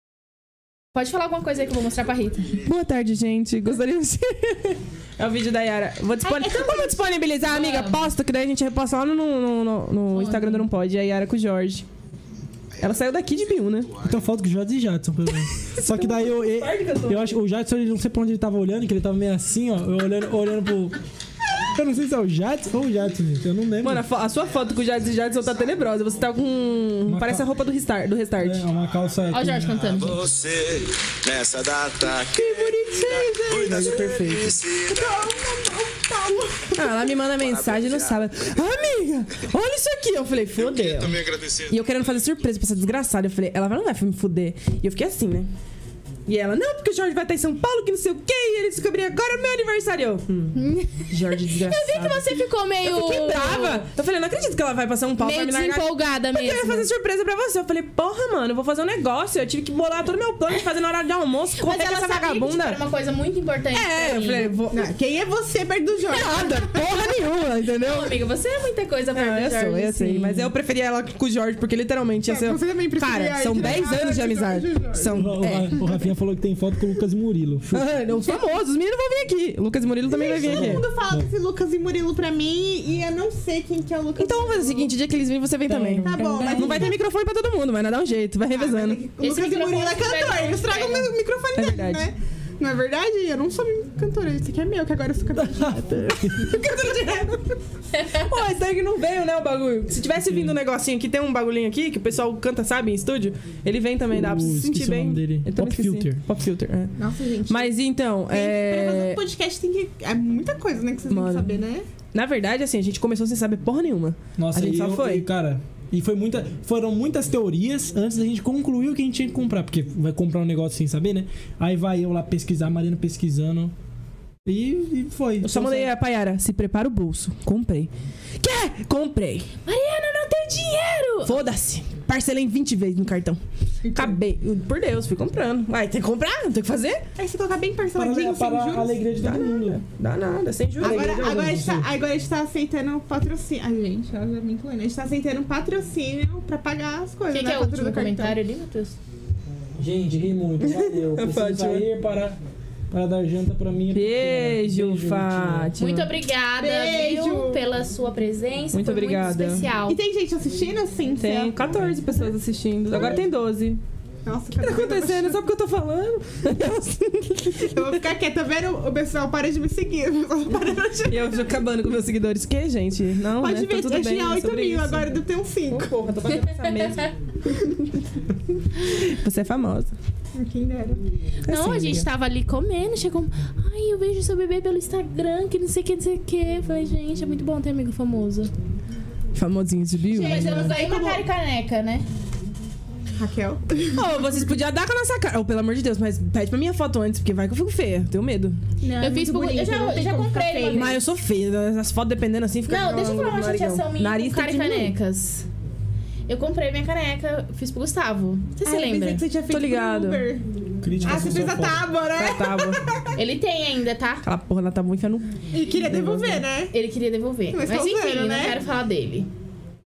Pode falar alguma coisa aí que eu vou mostrar pra Rita. Boa tarde, gente. Gostaria de. É o vídeo da Yara. Vou dispon... Vamos disponibilizar, amiga. Posta, que daí a gente reposta lá no, no, no- no Instagram do Não Pode. É a Yara com o Jorge. Ela saiu daqui de Biu, né? Então falta que o Jadson e Jadson, pelo menos. Só que daí eu. Eu, eu acho o Jadson, ele não sei pra onde ele tava olhando, que ele tava meio assim, ó. eu Olhando, olhando pro. Eu não sei se é o Jadson ou o Jadson, gente. Eu não lembro. Mano, a, fo- a sua foto com o Jadson Jadson tá tenebrosa. Você tá com. Uma tá. Parece ca- a roupa do Restart. Do restart. É uma calça. Olha o Jorge cantando. gente. Você, nessa data que cuida Mas é perfeito. Ah, ela me manda mensagem no sábado. Amiga, olha isso aqui. Eu falei, fodeu. Também agradecer. E eu querendo fazer surpresa pra essa desgraçada. Eu falei, ela não é, vai me fuder. E eu fiquei assim, né? E ela, não, porque o Jorge vai estar em São Paulo, que não sei o quê, e ele descobriu agora o meu aniversário. Eu, hum, Jorge desgraçado. Eu vi que você ficou meio. Eu fiquei brava. Eu falei, não acredito que ela vai pra São Paulo, Meio vai me largar. desempolgada Porque eu ia mesmo. fazer surpresa pra você. Eu falei, porra, mano, eu vou fazer um negócio. Eu tive que bolar todo o meu plano de fazer na hora de almoço, Mas correr com ela essa sabia que tipo, vagabunda. era uma coisa muito importante. É, pra eu mim. falei, vou. Não, quem é você perto do Jorge? Nada, porra nenhuma, entendeu? Não, amiga, você é muita coisa pra Não, mim, eu sou, Jorge, assim. eu sei. sim. Mas eu preferia ela com o Jorge, porque literalmente ia ser. É, Você também preferia Cara, a são Ivete 10 Sangalo anos de que amizade. Jorge Jorge. São. O, o- É. o Rafinha falou que tem foto com o Lucas e Murilo. Chupa. Ah, Os famosos, os meninos vão vir aqui. O Lucas e Murilo também vai vir Todo aqui. mundo fala desse Lucas e Murilo pra mim e eu não sei quem que é o Lucas. Então vamos fazer o e Murilo. seguinte: o dia que eles virem, você vem também. Tá bom, mas Não vai ter microfone pra todo mundo, mas nada dá um jeito, vai revezando. O Lucas e microfone Murilo é se pega, cantor, eles se tragam o pega. meu microfone É dele, verdade. né? Não é verdade? Eu não sou cantora, esse aqui é meu, que agora eu sou cantora. cantora de rap. Pô, esse daí que não veio, né, o bagulho. Se tivesse vindo um negocinho aqui, tem um bagulhinho aqui que o pessoal canta, sabe, em estúdio, ele vem também, dá pra Uh, se esqueci sentir o bem. nome dele. Eu também Pop esqueci. Filter. Pop Filter, é. Nossa, gente. Mas então, tem, pra fazer é. um podcast tem que. É muita coisa, né? Que vocês Mano. têm que saber, né? Na verdade, assim, a gente começou sem saber porra nenhuma. Nossa, A gente e só eu- foi. e, cara, e foi muita, foram muitas teorias antes da gente concluir o que a gente tinha que comprar. Porque vai comprar um negócio sem saber, né? Aí vai eu lá pesquisar, a Marina pesquisando. E, e foi. Eu só mandei a Payara, se prepara o bolso. Comprei. Quê? Comprei. Mariana, não tem dinheiro! Foda-se. Parcelei em 20 vezes no cartão. Acabei. Por Deus, fui comprando. Vai, tem que comprar, não tem o que fazer. Aí você colocar bem Para, parceladinho, sem para a juros. alegria de todo Dá mundo. nada, dá nada, sem juros. Agora, agora, a gente tá, Sim. agora a gente tá aceitando patrocínio. Ai, gente, ela já me incluindo. A gente tá aceitando patrocínio pra pagar as O coisas. que, que né? é A o fatura último do cartão. comentário ali, Matheus? Gente, ri muito. Valeu. Preciso Fátima. sair para, para dar janta pra mim. Beijo, Fátima. Muito obrigada, Beijo. viu, pela sua presença. Muito Foi obrigada. Muito especial. E tem gente assistindo assim? Tem 14 pessoas assistindo. Agora tem 12. O que Nossa, o que tá acontecendo? Só porque eu tô falando. Eu vou ficar quieta, tá vendo? O pessoal para de me seguir. O pessoal para de- E eu já acabando com meus seguidores. Que, gente? Não, Pode né? ver, tá eu tudo bem. tinha é 8 sobre mil, isso. agora eu tenho 5. Porra, tô fazendo essa mesmo. Você é famosa. Quem dera. Não, assim, a gente amiga. tava ali comendo, chegou. Ai, eu vejo seu bebê pelo Instagram, que não sei o que, não sei o que. Falei, gente, é muito bom ter amigo famoso. Famosinho de né? bio. Mas eu não saí com a cara e caneca, né? Raquel. Ô, vocês podiam dar com a nossa cara. Ô, pelo amor de Deus, mas pede pra minha foto antes, porque vai que eu fico feia. Tenho medo. eu fiz por... Eu já, eu já comprei uma Mas eu sou feia. As fotos dependendo assim fica. Não, deixa eu falar uma narigão. chateação minha Nariz tá com cara tem e que diminuir. canecas. Eu comprei minha caneca, fiz pro Gustavo. Não sei Ai, se você eu pensei lembra. que você tinha feito pro ligado. Uber. Crítica Ah, você fez a tábua, Pra né? tábua. Ele tem ainda, tá? Tá, Aquela porra da tábua enfia no. E queria devolver, né? Ele queria devolver. Mas, Mas tá enfim, usando, não né? quero falar dele.